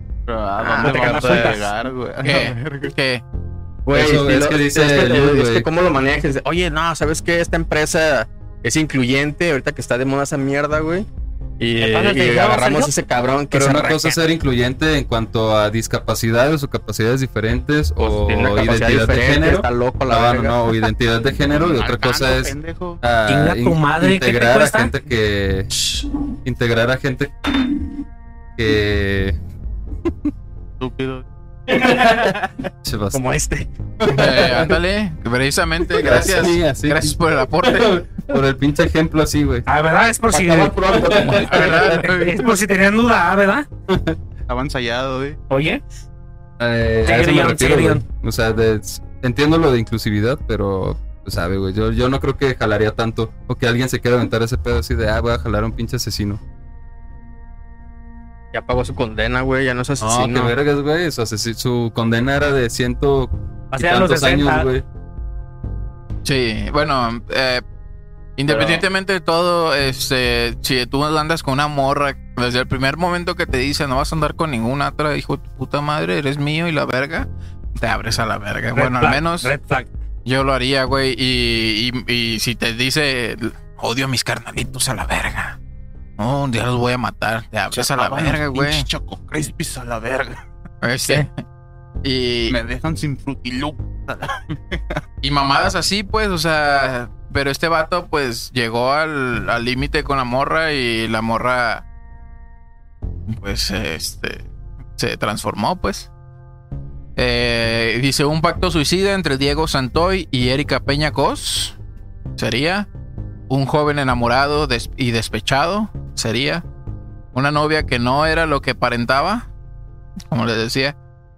Pero, ¿a Ah, dónde te vamos ganas a puntas. llegar, güey? A la ¿Qué? verga. ¿Qué? Güey, Eso sí es lo- que dice es que, el eh, libro, es que güey. cómo lo manejes. Oye, no, ¿sabes qué? Esta empresa es incluyente. Ahorita que está de moda esa mierda, güey. Y, ¿Qué pasa, eh, y te llamo, agarramos Sergio? ese cabrón que Pero se una arranca. cosa es ser incluyente en cuanto a discapacidades o capacidades diferentes o Tiene una identidad capacidad de diferente, género. Ah, está loco la No, no, verga. no, o identidad de género y otra cosa es Pendejo. a Chinga tu in- madre, ¿qué te integrar a cuesta? gente que integrar a gente que Estúpido. se va Como este. Eh, ándale. Precisamente, gracias. Sí, así. Gracias por el aporte. por el pinche ejemplo así, güey. Ah, ¿verdad? Es por si. Es por si tenían duda, ah, ¿verdad? Estaba ensayado, güey. Oye. Eh, a Sigue eso me Leon, refiero, sigue güey. O sea, de- entiendo lo de inclusividad, pero pues, sabe, güey, yo, yo no creo que jalaría tanto o que alguien se quiera aventar ese pedo así de, ah, voy a jalar a un pinche asesino. Ya pagó su condena, güey. Ya no es No, asesino. qué vergas, güey, su, asesi- su condena era de ciento O y sea, a los tantos 60. años, güey. Sí, bueno, eh, independientemente de todo, este, si tú andas con una morra, desde el primer momento que te dice no vas a andar con ninguna otra, hijo de tu puta madre, eres mío y la verga, te abres a la verga. Eh, Red bueno, al flag, menos Red flag. yo lo haría, güey. Y, y- y si te dice odio a mis carnalitos a la verga, no, ya los voy a matar, te abres a la Sacaban los verga, güey. pinches Choco Crispies a la verga. Este, y, Me dejan sin frutilup. Y mamadas así, pues, o sea, pero este vato, pues, llegó al al límite con la morra y la morra, pues, este, se transformó, pues. Eh, dice un pacto suicida entre Diego Santoy y Erika Peña Cos. Sería un joven enamorado des- y despechado. Sería una novia que no era lo que aparentaba. Como les decía,